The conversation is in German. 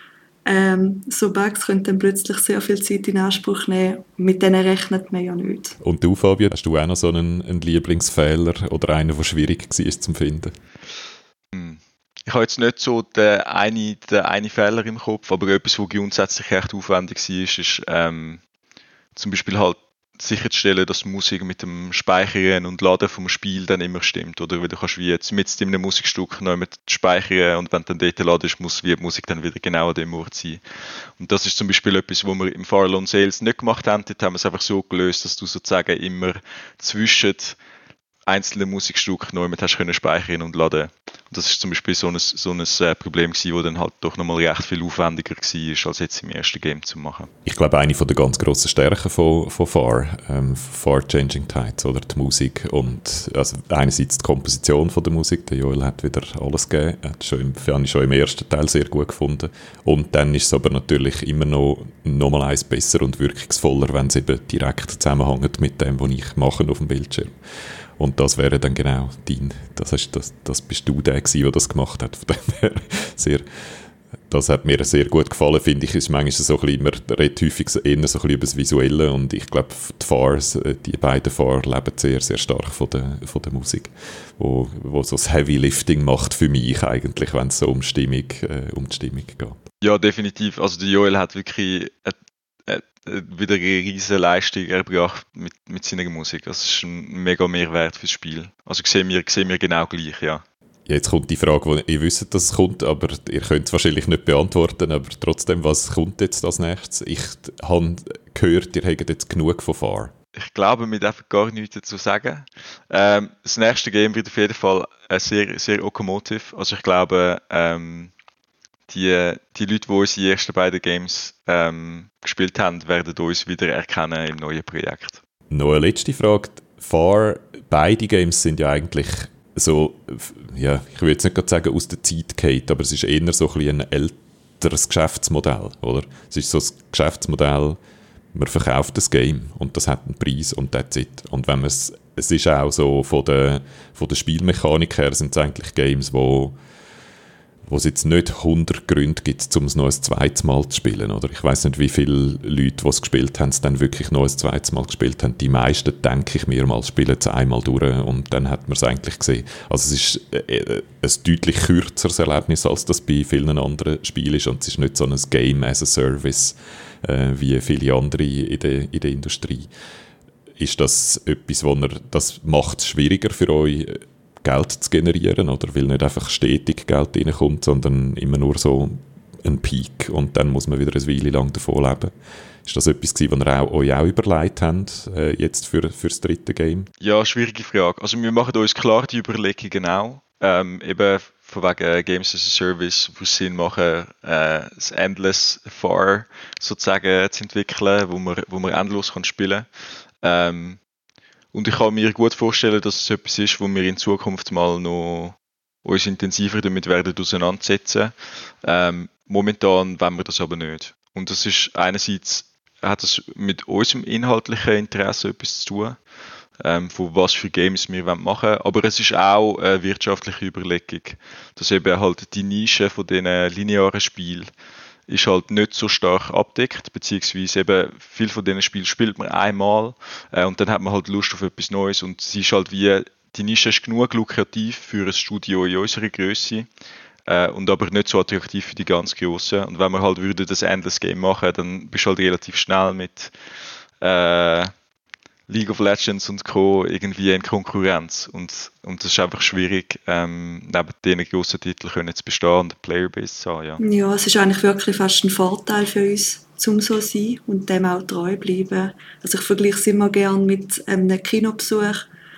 ähm, so Bugs können dann plötzlich sehr viel Zeit in Anspruch nehmen. Mit denen rechnet man ja nicht. Und du, Fabian, hast du auch noch so einen, einen Lieblingsfehler oder einen, der schwierig war zu finden? Hm. Ich habe jetzt nicht so den einen, den einen Fehler im Kopf, aber etwas, was grundsätzlich echt aufwendig war, ist, ist ähm, zum Beispiel halt sicherzustellen, dass die Musik mit dem Speichern und Laden vom Spiel dann immer stimmt. Oder weil du kannst wie jetzt mit in Musikstück noch mit speichern und wenn du dann dort ladest, muss wie die Musik dann wieder genau an dem Ort sein. Und das ist zum Beispiel etwas, wo wir im Farallon Sales nicht gemacht haben. Dort haben wir es einfach so gelöst, dass du sozusagen immer zwischen einzelne Musikstücke neu mit hast können speichern und laden. Und das ist zum Beispiel so ein, so ein äh, Problem wo dann halt doch nochmal recht viel aufwendiger war, als jetzt im ersten Game zu machen. Ich glaube, eine der ganz grossen Stärken von, von FAR, ähm, FAR Changing Tides, oder die Musik und also einerseits die Komposition von der Musik, der Joel hat wieder alles gegeben, hat schon im, habe ich schon im ersten Teil sehr gut gefunden und dann ist es aber natürlich immer noch nochmal eins besser und wirkungsvoller, wenn es eben direkt zusammenhängt mit dem, was ich mache auf dem Bildschirm. Und das wäre dann genau dein, das, ist, das, das bist du der gewesen, der das gemacht hat. Sehr, das hat mir sehr gut gefallen, finde ich. Ist manchmal so bisschen, man redet häufig eher so ein bisschen über das Visuelle und ich glaube, die Fars, äh, die beiden Fahrer leben sehr, sehr stark von der, von der Musik, wo, wo so das Heavy Lifting macht für mich eigentlich, wenn es so um, Stimmung, äh, um die Stimmung geht. Ja, definitiv. Also Joel hat wirklich äh, wieder eine riesige Leistung erbracht mit, mit seiner Musik. Das ist ein mega Mehrwert fürs Spiel. Also sehen wir, sehen wir genau gleich, ja. Jetzt kommt die Frage, wo ihr wisst, dass es kommt, aber ihr könnt es wahrscheinlich nicht beantworten, aber trotzdem, was kommt jetzt als nächstes? Ich habe gehört, ihr habt jetzt genug von Far. Ich glaube, wir dürfen gar nichts dazu sagen. Ähm, das nächste Game wird auf jeden Fall sehr, sehr Locomotive. Also ich glaube, ähm, die, die Leute, die unsere ersten beiden Games ähm, gespielt haben, werden uns wieder erkennen im neuen Projekt. Noch eine letzte Frage. Far, beide Games sind ja eigentlich so, ja, ich würde jetzt nicht gerade sagen aus der Zeit geht, aber es ist eher so ein, ein älteres Geschäftsmodell, oder? Es ist so das Geschäftsmodell, man verkauft das Game und das hat einen Preis und that's it. Und wenn man es, es ist auch so von der, von der Spielmechanik her sind es eigentlich Games, die wo es jetzt nicht 100 Gründe gibt, um es noch ein zweites Mal zu spielen. Oder ich weiß nicht, wie viele Leute, die es gespielt haben, es dann wirklich noch ein zweites Mal gespielt haben. Die meisten, denke ich mir mal, spielen es einmal durch und dann hat man es eigentlich gesehen. Also es ist äh, äh, ein deutlich kürzeres Erlebnis, als das bei vielen anderen Spielen ist und es ist nicht so ein Game as a Service äh, wie viele andere in der, in der Industrie. Ist das etwas, wo ihr, das macht es schwieriger für euch, Geld zu generieren, oder weil nicht einfach stetig Geld reinkommt, sondern immer nur so ein Peak und dann muss man wieder eine Weile lang davon leben. Ist das etwas was ihr auch, euch auch überlegt habt, äh, jetzt für, für das dritte Game? Ja, schwierige Frage. Also wir machen uns klar die Überlegungen auch. Ähm, eben von wegen Games as a Service, wo es Sinn machen, äh, das Endless Far sozusagen zu entwickeln, wo man, wo man endlos kann spielen kann. Ähm, und ich kann mir gut vorstellen, dass es etwas ist, wo wir in Zukunft mal noch uns intensiver damit werden auseinandersetzen. Ähm, momentan wollen wir das aber nicht. Und das ist einerseits hat das mit unserem inhaltlichen Interesse etwas zu tun, ähm, von was für Games wir machen wollen. Aber es ist auch eine wirtschaftliche Überlegung, dass eben halt die Nische von diesen linearen Spielen ist halt nicht so stark abdeckt, beziehungsweise eben viel von diesen Spielen spielt man einmal äh, und dann hat man halt Lust auf etwas Neues und es ist halt wie, die Nische ist genug lukrativ für ein Studio in unserer Größe äh, und aber nicht so attraktiv für die ganz Grossen. Und wenn man halt würde das Endless Game machen, dann bist du halt relativ schnell mit äh, League of Legends und Co. irgendwie in Konkurrenz. Und, und das ist einfach schwierig, ähm, neben diesen grossen Titeln können zu bestehen und eine Playerbase zu haben. Ja. ja, es ist eigentlich wirklich fast ein Vorteil für uns, zum so sein und dem auch treu bleiben. Also ich vergleiche es immer gerne mit einem Kinobesuch,